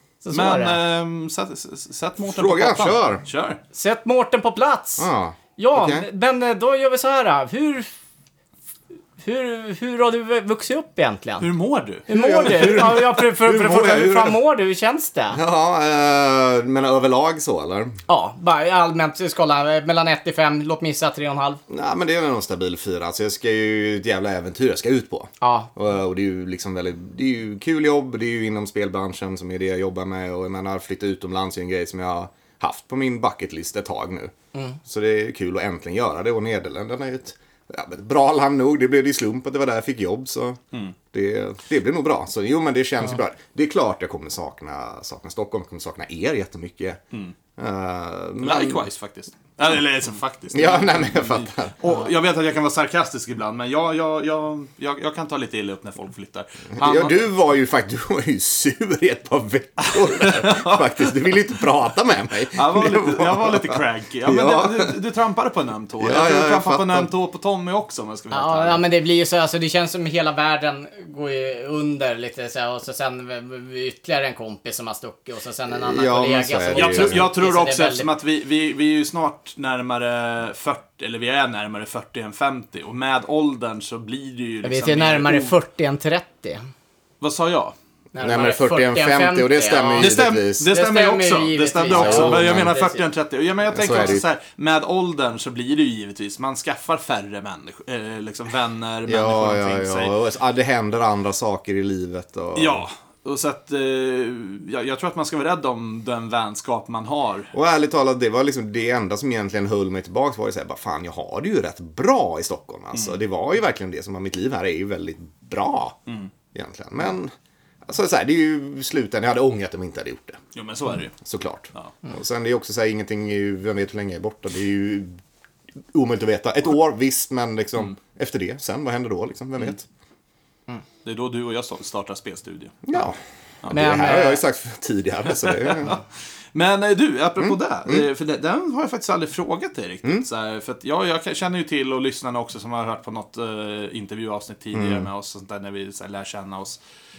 Så så Men är det. ehm, sätt, s- sätt Mårten på Fråga, pottan. kör. Kör. Sätt Mårten på plats! Ja. Ja, Okej. men då gör vi så här. Hur, Hur, hur har du vuxit upp egentligen? Hur, Hur mår du? mår du? Hur, ja, jag- för, för, hur för, mår för, jag? hur Hur- fan mår du? Hur känns det? Ja, eh, men överlag så eller? Ja, bara allmänt skala eh, mellan 1 till 5. Låt mig gissa 3,5. Nej, men det är nog en stabil fyra. Alltså, jag ska ju ett jävla äventyr jag ska ut på. Ja. Och, och det är ju liksom väldigt, det är ju kul jobb, det är ju inom spelbranschen som är det jag jobbar med och jag menar flytta utomlands är en grej som jag har haft på min bucketlist ett tag nu. Så det är kul att äntligen göra det och Nederländerna är ju ett, ja, men ett bra land nog. Det blev ju slump att det var där jag fick jobb så det, det blir nog bra. Så jo men det känns ju bra. Det är klart jag kommer sakna, sakna Stockholm, kommer sakna er jättemycket. Mm. men, Likewise faktiskt. Eller, eller alltså, faktiskt. ja, nej men jag fattar. Och jag vet att jag kan vara sarkastisk ibland, men jag, jag, jag, jag, jag kan ta lite illa upp när folk flyttar. Han- Ja, du var ju faktiskt du var ju sur i ett par veckor. där, faktiskt. Du ville inte prata med mig. Jag var, Det lite, jag var lite cranky. Ja, men Ja. det- Du, du trampade på en öm tå. Ja, jag ja, tror du jag trampade på en fattar. öm tå på Tommy också om jag ska vara helt Ja, ja, ärlig. men det blir ju så. Alltså, det känns som hela världen går ju under lite så här, och så sen eh, ytterligare en kompis som har stuckit och så sen en annan Ja, men kollega. så är som- det ju. Jag, tror- jag Så det tror också, är väldigt- eftersom att vi, vi, vi är ju snart närmare 40, eller vi är närmare 40 än 50. Och med åldern så blir det ju liksom... Jag vet ju mer närmare o- Mm. 40 än 30. Vad sa jag? Närmare 40 än 50 och det stämmer ju. Det, stäm, det Givetvis. stämmer Det ju stämmer ju också. Det givetvis. stämde också. Jo, men jag men menar precis. 40 än 30. Ja, men jag är tänker också det ju. så här, med åldern så blir det ju givetvis, man skaffar färre människor, eh, liksom vänner, människor Ja, ja, omkring sig. ja. Och, ja. Det händer andra saker i livet. Och... Ja, och så att eh, jag, jag tror att man ska vara rädd om den vänskap man har. Och ärligt talat, det var liksom det enda som egentligen höll mig tillbaka var ju såhär, bara fan jag har det ju rätt bra i Stockholm alltså. Mm. Det var ju verkligen det som var mitt liv här, är ju väldigt bra. Mm. Egentligen. Men, alltså så här, det är ju slutändan, jag hade ångrat om jag inte hade gjort det. Jo, men så är det ju. Såklart. Mm. Ja. Och sen det är också så här, ingenting, är ju- vem vet hur länge jag är borta. Det är ju omöjligt att veta. Ett år, visst, men liksom efter det, sen, vad händer då liksom? Vem vet? Det är då du och jag sta- startar spelstudio. Ja. det Men, här har jag ju eh, sagt tidigare, så det är... Men eh, du, apropå Mm. det. eh, För det, den har jag faktiskt aldrig frågat dig riktigt. Så här, för att jag, jag kan- känner ju till, och lyssnarna också som har hört på något eh, intervjuavsnitt tidigare Mm. med oss, sånt där, när vi så här, lär känna oss.